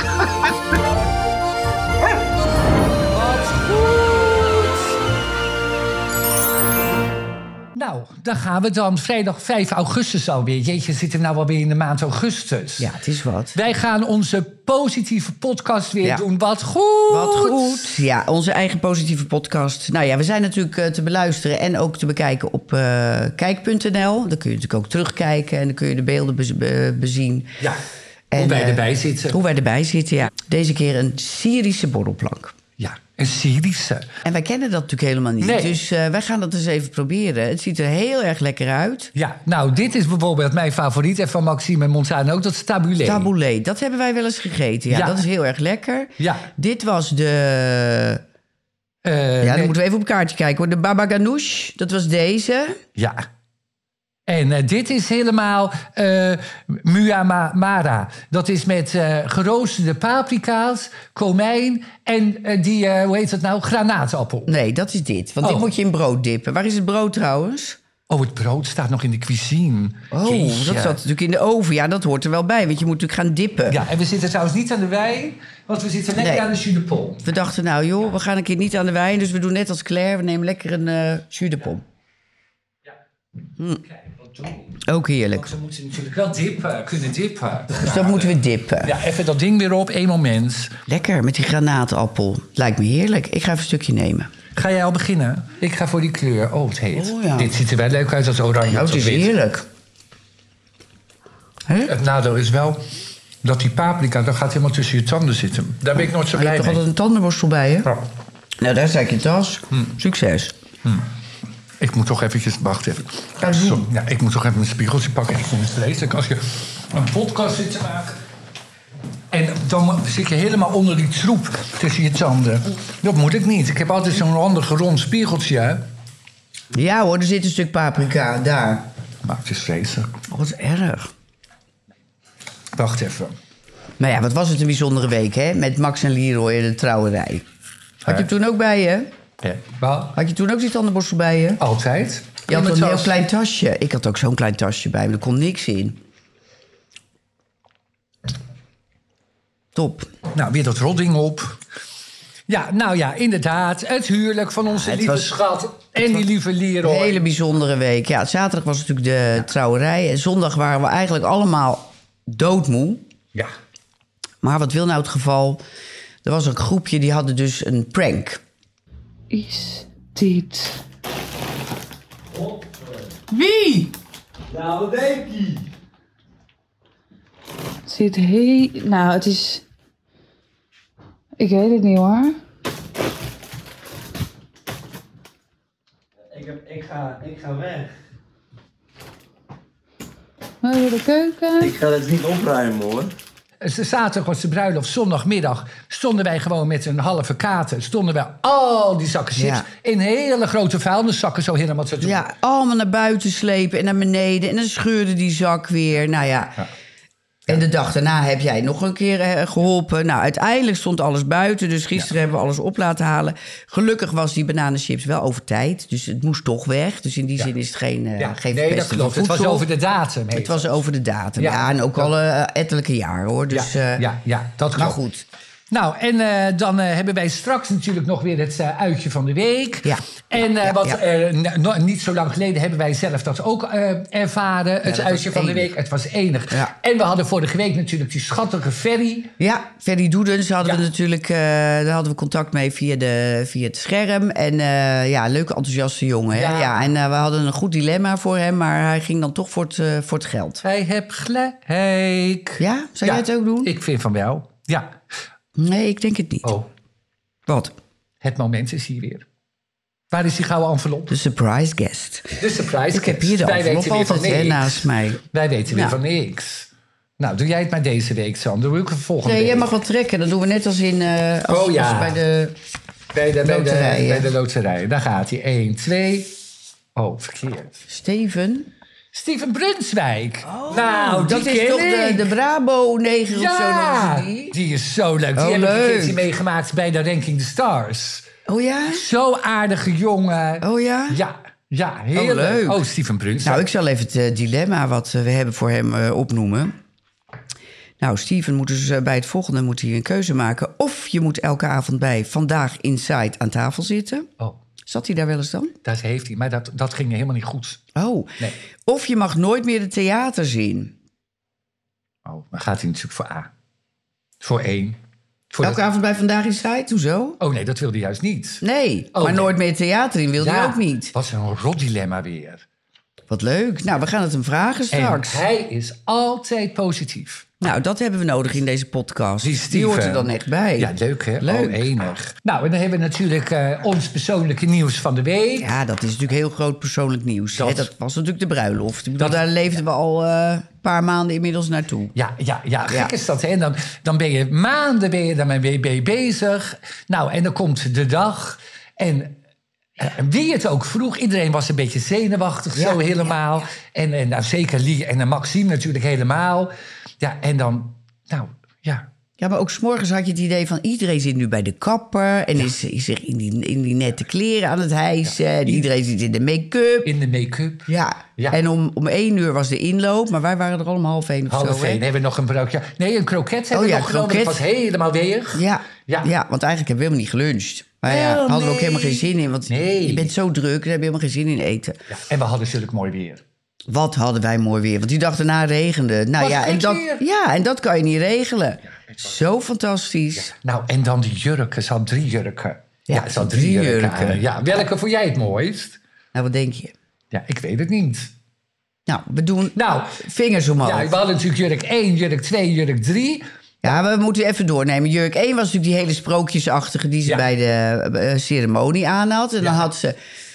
Nou, dan gaan we dan. Vrijdag 5 augustus alweer. Jeetje, zitten we nou alweer in de maand augustus. Ja, het is wat. Wij gaan onze positieve podcast weer Ja. doen. Wat goed! Wat goed. Ja, onze eigen positieve podcast. Nou ja, we zijn natuurlijk eh, te beluisteren en ook te bekijken op eh, kijk.nl. Dan kun je natuurlijk ook terugkijken en dan kun je de beelden bez- be- bezien. Ja, En, hoe wij eh, erbij zitten. Hoe wij erbij zitten, ja. Deze keer een Syrische borrelplank. Ja, een Syrische. En wij kennen dat natuurlijk helemaal niet. Nee. Dus eh, wij gaan dat eens even proberen. Het ziet er heel erg lekker uit. Ja, nou, dit is bijvoorbeeld mijn favoriet. En van Maxime en Montaan ook, dat is tabulé. Taboulet, dat hebben wij wel eens gegeten. Ja, Ja. dat is heel erg lekker. Ja. Dit was de... Eh, Ja, dan nee, moeten we even op een kaartje kijken hoor. De baba ganoush, dat was deze. ja. En eh, dit is helemaal eh Muamara. Dat is met eh, geroosterde paprika's, komijn en eh, die, eh, hoe heet dat nou, granaatappel. Nee, dat is dit. Want Oh. dit moet je in brood dippen. Waar is het brood trouwens? Oh, het brood staat nog in de cuisine. Oh, Jeetje. dat zat natuurlijk in de oven. Ja, dat hoort er wel bij, want je moet natuurlijk gaan dippen. Ja, en we zitten trouwens niet aan de wijn, want we zitten lekker Nee. aan de jus-de-pomme. We dachten, nou joh, we gaan een keer niet aan de wijn. Dus we doen net als Claire, we nemen lekker een eh jus de pomme. Hm. Kijk, wat doen. Ook heerlijk. Want we moeten natuurlijk wel dippen, kunnen dippen. Dus dat moeten we dippen. Ja, even dat ding weer op, één moment. Lekker, met die granaatappel. Lijkt me heerlijk. Ik ga even een stukje nemen. Ga jij al beginnen? Ik ga voor die kleur. Oh, het heet. Oh, ja. Dit ziet er wel leuk uit als oranje. Oh, of het is wit. heerlijk. Hè? Het nadeel is wel dat die paprika, dat gaat helemaal tussen je tanden zitten. Daar ben ik nooit zo Maar je blij hebt toch mee. altijd een tandenborstel bij Hm. je? Nou, Nou, daar zet je tas. Succes. ik moet toch eventjes, wacht even. Ja, doe. Zo, ja, ik moet toch even mijn spiegeltje pakken. Ik vind het vreselijk als je een podcast zit te maken. En dan zit je helemaal onder die troep tussen je tanden. Dat moet ik niet. Ik heb altijd zo'n handig rond spiegeltje. hè. Ja hoor, er zit een stuk paprika daar. Maar het is vreselijk. Oh, wat erg. Wacht even. Maar ja, wat was het een bijzondere week, hè? Met Max en Leroy in de trouwerij. Had je hem toen ook bij je? Ja. Wel, Had je toen ook die tandenborstel bij je? altijd. Je had In mijn een heel tas. klein tasje. Ik had ook zo'n klein tasje bij me. Er kon niks in. Top. Nou, weer dat rotding op. Ja, nou ja, inderdaad. Het huwelijk van onze het lieve was- schat en die lieve Leroy. Een hele bijzondere week. Ja, zaterdag was natuurlijk de trouwerij. En zondag waren we eigenlijk allemaal doodmoe. Ja. Maar wat wil nou het geval? Er was een groepje die hadden dus een prank. is dit? Wie? Nou, wat denk je? Het zit heel... Nou, het is... Ik weet het niet hoor. Ik, heb, ik, ga, ik ga weg. Naar de keuken. Ik ga dit niet opruimen hoor. Zaterdag was de bruiloft, zondagmiddag stonden wij gewoon met een halve kater. Stonden wij al die zakken chips Ja. in hele grote vuilniszakken zo helemaal te doen. Ja, allemaal naar buiten slepen en naar beneden. En dan scheurde die zak weer. Nou ja. En de dag daarna heb jij nog een keer eh, geholpen. Nou, uiteindelijk stond alles buiten. Dus gisteren hebben we alles op laten halen. Gelukkig was die bananenchips wel over tijd. Dus het moest toch weg. Dus in die zin is het geen, eh Ja, geen nee, dat verpesting van klopt. Het was voedsel. over de datum. heet Het was over de datum. Ja, Ja, en ook dat- al eh, ettelijke jaren hoor. Ja, Dus, ja, eh, ja, dat klopt. Maar goed. Nou, en eh, dan eh, hebben wij straks natuurlijk nog weer het eh, uitje van de week. Ja. En eh, Ja, wat ja. eh, n- no- niet zo lang geleden hebben wij zelf dat ook eh, ervaren. het was uitje van de enig. week. Het was enig. Ja. En we hadden vorige week natuurlijk die schattige ferry. Ja, Ferry Doedens hadden Ja. we natuurlijk, eh, daar hadden we contact mee via, de, via het scherm. En eh, ja, leuke, enthousiaste jongen. Hè? Ja. Ja. en eh, we hadden een goed dilemma voor hem, maar hij ging dan toch voor het, eh, voor het geld. Hij hebt gelijk. Ja? Zou jij het ook doen? Ik vind van wel. Ja. Nee, ik denk het niet. Oh, Wat? het moment is hier weer. Waar is die gouden envelop? De surprise guest. De surprise. Ik heb hier de Wij envelop weten weer van altijd hè, niks. naast mij. Wij weten weer Ja. van niks. Nou, doe jij het maar deze week, Sander. Doe ik het volgende Nee, jij week. mag wat trekken. Dat doen we net als in... eh, als, Oh, ja. als bij de... Bij de, bij de, Loterij, hè? bij de loterij. Daar gaat hij. 1, 2. Oh, verkeerd. Steven. Steven Brunswijk. nou, dat die Oh, is ken toch de, ik. de Brabo 9 of zo ja, noemen ze die? die is zo leuk. Die Oh, hebben we een keertje leuk. meegemaakt bij de Ranking the Stars. Oh ja? Zo aardige jongen. Oh ja? Ja, Ja, heel Oh, leuk. leuk. Oh, Steven Prins. Nou, ik zal even het eh, dilemma wat eh, we hebben voor hem eh, opnoemen. Nou, Steven moet dus eh, bij het volgende moet hij een keuze maken. Of je moet elke avond bij Vandaag Inside aan tafel zitten. Oh, Zat hij daar wel eens dan? dat heeft hij. Maar dat, dat ging helemaal niet goed. Oh. Nee. Of je mag nooit meer de theaters in. Oh, dan gaat hij natuurlijk voor A. Voor één. Voor Elke dat- avond bij Vandaag Inside? Hoezo? Oh nee, dat wilde hij juist niet. Nee, Oh, maar nee. nooit meer het theater in wilde hij ook niet. Wat een rot dilemma weer. Wat leuk. Nou, we gaan het hem vragen straks. En hij is altijd positief. Nou, dat hebben we nodig in deze podcast. Die Die, Steven. hoort er dan echt bij. Ja, leuk hè? Leuk. Oh, enig. Nou, en dan hebben we natuurlijk eh, ons persoonlijke nieuws van de week. Ja, dat is natuurlijk heel groot persoonlijk nieuws. hè. Dat- Dat, was natuurlijk de bruiloft. Ik bedoel, Dat- daar leefden we al eh, een paar maanden inmiddels naartoe. Ja, ja, ja, gek Ja. is dat. Hè? En dan, dan ben je maanden ben je daarmee mee bezig. Nou, en dan komt de dag. En eh, wie het ook vroeg, iedereen was een beetje zenuwachtig, zo helemaal. En, en nou, zeker Lee en eh, Maxime natuurlijk helemaal. Ja, en dan, nou, ja. Ja, maar ook s'morgens had je het idee van iedereen zit nu bij de kapper... en is, is zich in die, in die nette kleren aan het hijsen. En iedereen zit in de make-up. In de make-up. Ja. Ja. En om, om één uur was de inloop, maar wij waren er al om half één of Half zo. hè? één hebben we nog een broodje. Nee, een kroket hebben Oh we ja, nog genomen. Dat kroket. was helemaal weer. Ja. Ja. Ja. want eigenlijk hebben we helemaal niet geluncht. Maar ja, Oh, hadden we ook nee. helemaal geen zin in. Want Nee. je bent zo druk, daar heb je helemaal geen zin in eten. Ja, En we hadden zulk mooi weer. Wat hadden wij mooi weer. Want die dag daarna regende. het. Nou Was ja, en gek dat, weer. ja, en dat kan je niet regelen. zo fantastisch. Nou, en dan die jurken. Ze had drie jurken. Ja, Ja, ze had drie, drie jurken. jurken. aan. Ja, welke vond jij het mooist? Nou, wat denk je? Ja, ik weet het niet. Nou, we doen Nou, vingers omhoog. ja, Ja, we hadden natuurlijk jurk 1, jurk 2, jurk 3. we moeten even doornemen. Jurk 1 was natuurlijk die hele sprookjesachtige die ze Ja. bij de eh, ceremonie aan had. En dan Ja. had ze...